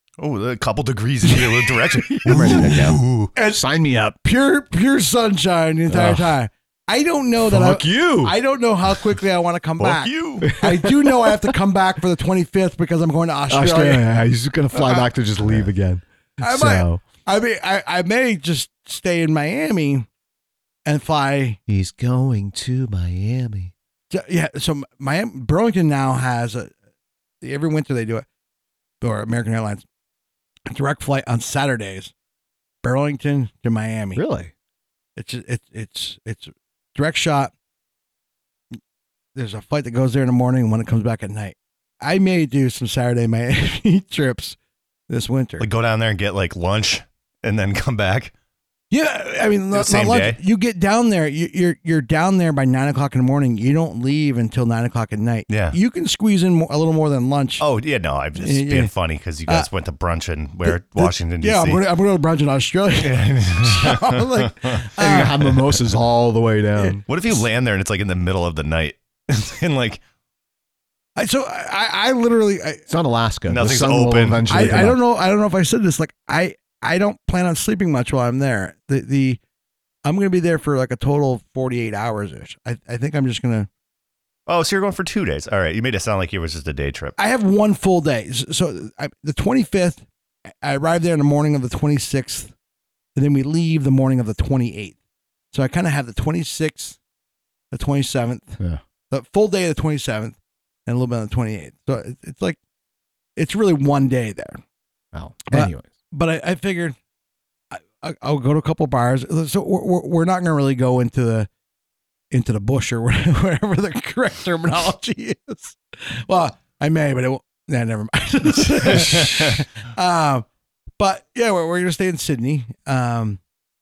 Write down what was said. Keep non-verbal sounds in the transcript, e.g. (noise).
Oh, a couple degrees in the other (laughs) direction. I'm ready to go. And- Sign me up. Pure pure sunshine the entire Ugh. time. I don't know that Fuck I, you. I don't know how quickly I want to come Fuck back. (laughs) you. I do know I have to come back for the 25th because I'm going to Australia. Australia. Oh, Yeah, He's gonna fly back to just leave again. I might, so I mean, I, I may just stay in Miami and fly. he's going to Miami. to- yeah, so Miami Burlington now has a every winter they do it or American Airlines a direct flight on Saturdays, Burlington to Miami. Really? It's it's it's it's a direct shot. There's a flight that goes there in the morning and when it comes back at night. I may do some Saturday (laughs) Miami trips this winter. Like go down there and get like lunch and then (laughs) come back. Yeah, I mean, not, Same not lunch. day? You get down there. You, you're you're down there by nine o'clock in the morning. You don't leave until nine o'clock at night. Yeah. you can squeeze in more, a little more than lunch. Oh yeah, no, I'm just Yeah, yeah. Uh, being funny because you guys went to brunch in where Washington D.C. yeah, I'm (laughs) going, to, I'm going to brunch in Australia. I'm like, And you uh, (laughs) have mimosas all the way down. what if you land there and it's like in the middle of the night (laughs) and like I, so I, I literally, I, It's not Alaska. The Nothing's sun will open. eventually I, come I up. don't know. I don't know if I said this. Like, I, I don't plan on sleeping much while I'm there. The the, I'm going to be there for like a total of 48 hours ish. I, I think I'm just going to. oh, so you're going for two days? All right, you made it sound like it was just a (laughs) day trip. I have one full day. S- So I, the 25th, I arrive there in the morning of the 26th, and then we leave the morning of the 28th. So I kind of have the 26th, the 27th, Yeah. the full day of the 27th, and a little bit on the 28th. So it- it's like, it's really one day there. Well, But- anyways. But I, I figured I, I- I'll go to a couple bars. So we're, we're- we're not going to really go into the into the bush or (laughs) whatever the correct terminology is. Well, I may, but it won't. Nah, never mind. (laughs) um, but yeah, we're, we're going to stay in Sydney. Um,